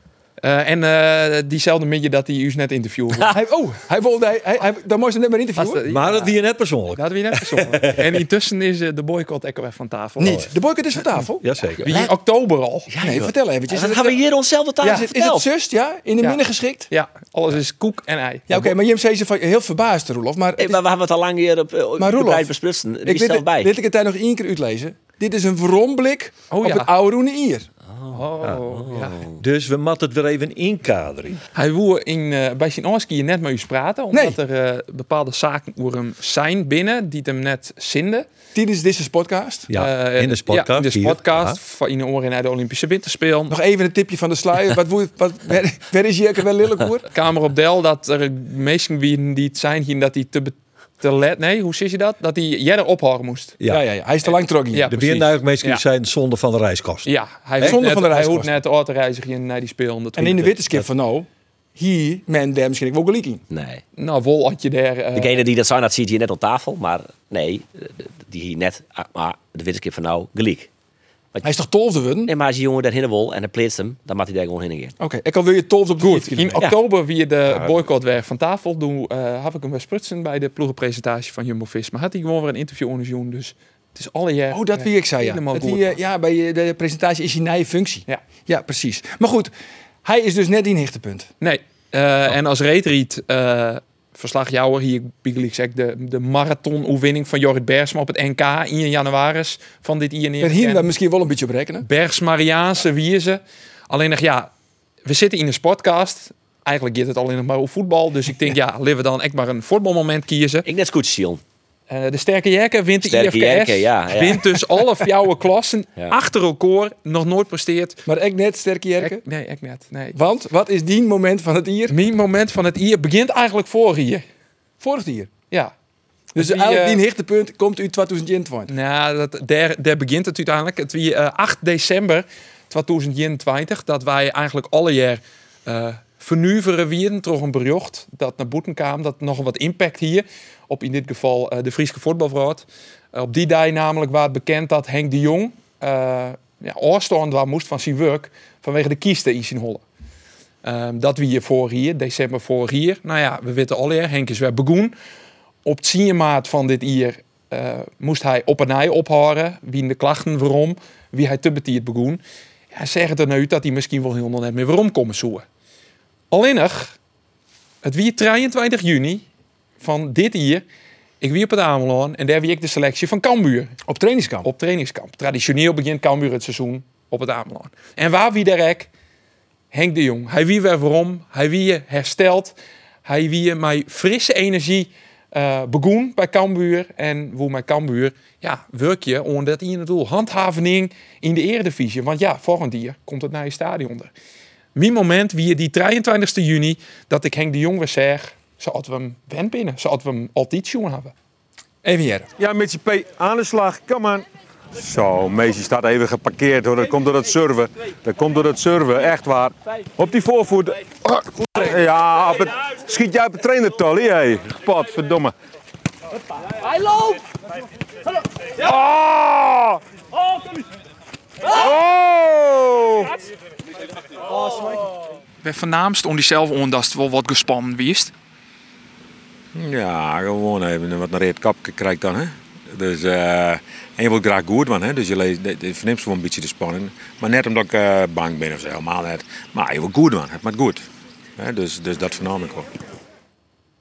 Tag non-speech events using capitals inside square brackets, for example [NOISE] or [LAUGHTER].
Eh, en eh, diezelfde midje dat hij u net interviewde. Hij, oh, hij wilde, hij, hij, hij- daar moest hij net maar interviewen. [LAUGHS] Was dat- Maar dat die je net persoonlijk. Dat hebben we net gezongen. en intussen is eh, de boycott ook weer van tafel. Niet. De boycott is van tafel. Jazeker. Wie in oktober al. nee, vertel eventjes. Dan Is gaan het- we hier onszelf de tafel is, het, is het zus, ja? In de Ja. midden geschikt? Ja, alles is koek en ei. Ja, oké, maar Jim zei ze van heel verbaasd, Roelof. Maar, het is- maar we hebben het al lang hier op eh, op Maar de Roelof, tijd besprutsen. Wie ik weet stelt het, bij? dit ik het daar nog één keer uitlezen. Dit is een veromblik Oh, op ja. het oude Ier. Oh, ja. Dus we matten het weer even inkaderen. Hij woe in, eh, bij Sinorski net met u praten. Omdat Nee. er eh, bepaalde zaken over hem zijn binnen die het hem net zinden. Tijdens deze podcast. Ja, Eh, in de podcast. Ja, in de hier. podcast. Ja. Van in de oren naar de Olympische Winterspelen. Nog even een tipje van de sluier. wat, woe- wat, waar, waar is Jerke wel lelijk hoor? Kamer op Del dat er mensen wie die het zijn gingen dat hij te, be- te let. Nee, hoe zeg je dat? Dat hij jeder ophoren moest. Ja. Ja. Ja, ja, Hij is te lang trok hier. Ja. De precies. Bierduikmeester Ja. zijn zonde van de reiskosten. Ja, hij Zonder hoeft net- van de Hij reiskosten. hoeft net de auto reizigen naar die spelen. En in de witte skip van nou, hier, men daar misschien ook wel gelijk in. Nee. Nou, Wol had je daar. eh, Degene die dat zijn, dat ziet hier net op tafel. Maar nee, eh, die hier net... ah, Maar de witte kip van nou, gelijk. Hij is toch tolfde worden? Nee, maar als die jongen daar hinnen wil en dat pleert hem, dan mag hij daar gewoon heen gaan. Oké, ik al wil je tolfde op de Goed, fiets. in oktober wie de boycott weg van tafel doe, eh had ik hem weer sprutsen bij de ploegenpresentatie van Jumbo Visma. Had hij gewoon weer een interview onderzoen, dus het is alle jaar. Oh, dat eh, wie ik zei, ja. helemaal Dat goed. die, eh, ja, bij eh, de presentatie is hij na je functie. Ja. ja, precies. Maar goed, hij is dus net in hichtepunt. Nee, eh, Oh. en als reetriet eh verslagjouwer hier Bigelix de, de marathon-oewinning van Jorrit Bersma op het NK in januari van dit INR. Daar hier we misschien wel een beetje op rekenen. Bergsmariaanse wierze. Alleen nog, ja, we zitten in een sportcast. Eigenlijk gaat het alleen nog maar over voetbal. Dus [LAUGHS] ik denk, ja, laten we dan echt maar een voetbalmoment kiezen. Ik net goed, Sion. Eh, de Sterke Jerken wint de Sterke IFKS. Jerken, ja, ja. Wint [LAUGHS] dus alle jouwe klassen. Ja. Achter elkaar, nog nooit presteert. Maar ik net, sterke Jerke. Ik- nee, ik net. Nee. Want wat is die moment van het hier? Mijn moment van het hier begint eigenlijk voor hier. Vorig hier. Ja. Dus Die, eigenlijk eh, die hichtepunt komt uit 2020. Nou, dat, daar, daar begint het uiteindelijk. Het wie eh, 8 december 2021, dat wij eigenlijk alle jaar eh, vernuveren wierden toch een bericht dat naar boeten kwam dat nog wat impact hier op in dit geval eh, de Friese voetbalraad. Eh, op die dag namelijk waar het bekend dat Henk de Jong eh ja, afstand waar moest van zijn werk vanwege de kiesten in zijn holle. Ehm, dat we hier voor hier, december voor hier. Nou ja, we weten al hè, Henk is weer begoen. Op het maart van dit jaar eh, moest hij op en nij ophoren. Wie de klachten waarom, wie hij te betiert begoen. Ja, zeg het er nou uit dat hij misschien wel helemaal net meer waarom komen zoeken. Alleenig, het wie 23 juni van dit jaar, ik wie op het Ameland en daar wie ik de selectie van Cambuur Op trainingskamp. op trainingskamp. Traditioneel begint Cambuur het seizoen op het Ameland. En waar wie derek? Henk de Jong. Hij wie weer waarom. Hij wie je herstelt. Hij wie je mij frisse energie eh begoen bij Cambuur. En hoe bij Cambuur, ja, werk je onder dat in het doel. Handhavening in de eredivisie. Want ja, volgend jaar komt het naar je stadion er. Mijn moment wie je die 23 juni dat ik Henk de Jong weer zeg, zouden we hem wen binnen. Zouden we hem altijd zien hebben. Even hier. Ja, met je P aan de slag. Kom aan. Zo, Messi staat even geparkeerd hoor. Dat komt door het server. Dat komt door het server, echt waar. Op die voorvoet. Ja, op het... schiet jij op het trainertal, hé. Hey. Potverdomme. Hij loopt! Oh! Oh! We voornaamst om diezelf ondast wel wat gespannen wist. Ja, gewoon even wat naar het kapje krijgt dan. Hè? Dus, eh, en je wilt graag goed van, hè? dus je, leest, je verneemt wel een beetje de spanning. Maar net omdat ik eh, bang ben of zo, helemaal net. Maar je wilt goed van, het maakt goed. Hè? Dus, dus dat vernam ik wel.